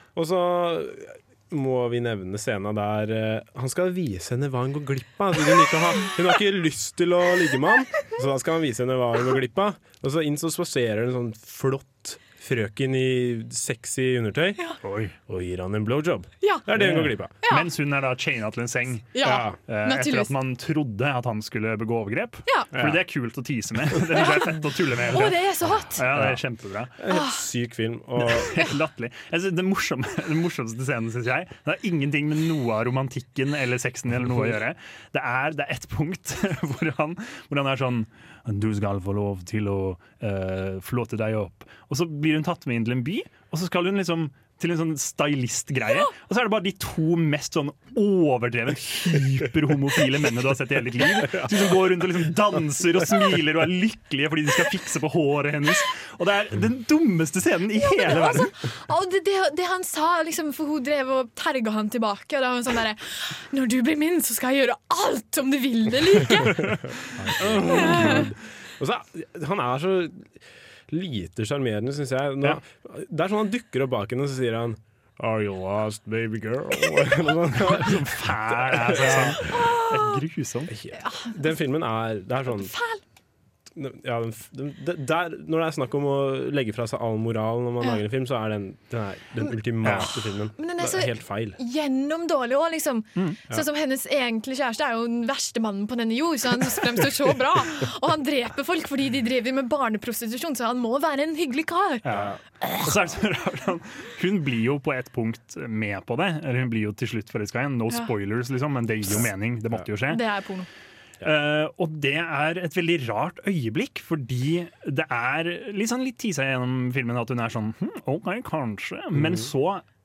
Og så må vi nevne scenen der eh, han skal vise henne hva hun går glipp av. Hun, ikke har, hun har ikke lyst til å ligge med han, så da skal han vise henne hva hun går glipp av. Og så inn så spaserer det en sånn flott frøken i sexy undertøy Oi. og gir han en blowjob. Ja. Det er det hun går glipp av. Ja. Mens hun er da chaina til en seng. Ja, Eh, Etter naturligvis. at man trodde at han skulle begå overgrep. Ja. Fordi det er kult å tise med. Det synes jeg er fett å tulle med. hele Å, tiden. det er så hot! Ja, det er kjempebra. En helt syk film. Og Helt latterlig. Jeg synes det, morsomme, det morsomste scenen, syns jeg. Det har ingenting med noe av romantikken eller sexen eller noe å gjøre. Det er, det er ett punkt hvor han, hvor han er sånn Du skal få lov til å eh, flåte deg opp. Og så blir hun tatt med inn til en by, og så skal hun liksom til en sånn stylistgreie. Og så er det bare de to mest sånn overdrevet hyperhomofile mennene du har sett i hele ditt liv. Som liksom går rundt og liksom danser og smiler og er lykkelige fordi de skal fikse på håret hennes. Og det er den dummeste scenen i hele Men verden. altså, og det, det, det han sa, liksom, for hun drev og terga han tilbake. Og da var hun sånn derre Når du blir min, så skal jeg gjøre alt om du vil det eller ikke! Og så, er- han er så lite sjarmerende, syns jeg. Nå, Det er sånn han dukker opp bak henne og så sier han Are you lost, baby girl? Sånn fæl altså. Grusomt. Den filmen er Det er sånn Fæl! ja, den, f- den, det- der, når det er snakk om å legge fra seg all moral når man Ja. lager en film, så er den den, er den ultimate filmen. Men den er så det er helt feil. gjennomdårlig òg, liksom. Mm, Ja. Sånn som hennes egentlige kjæreste er jo den verste mannen på denne jord, så han fremstår så bra. Og han dreper folk fordi de driver med barneprostitusjon, så han må være en hyggelig kar. Ja. Og så er det så rart han- Hun blir jo på et punkt med på det. Eller hun blir jo til slutt forelska igjen. No Ja. spoilers, liksom, men det gir jo mening. Det måtte jo skje. Det er porno. Eh, og det er et veldig rart øyeblikk, fordi det er litt sånn litt tisa gjennom filmen at hun er sånn hm, OK, kanskje. Men så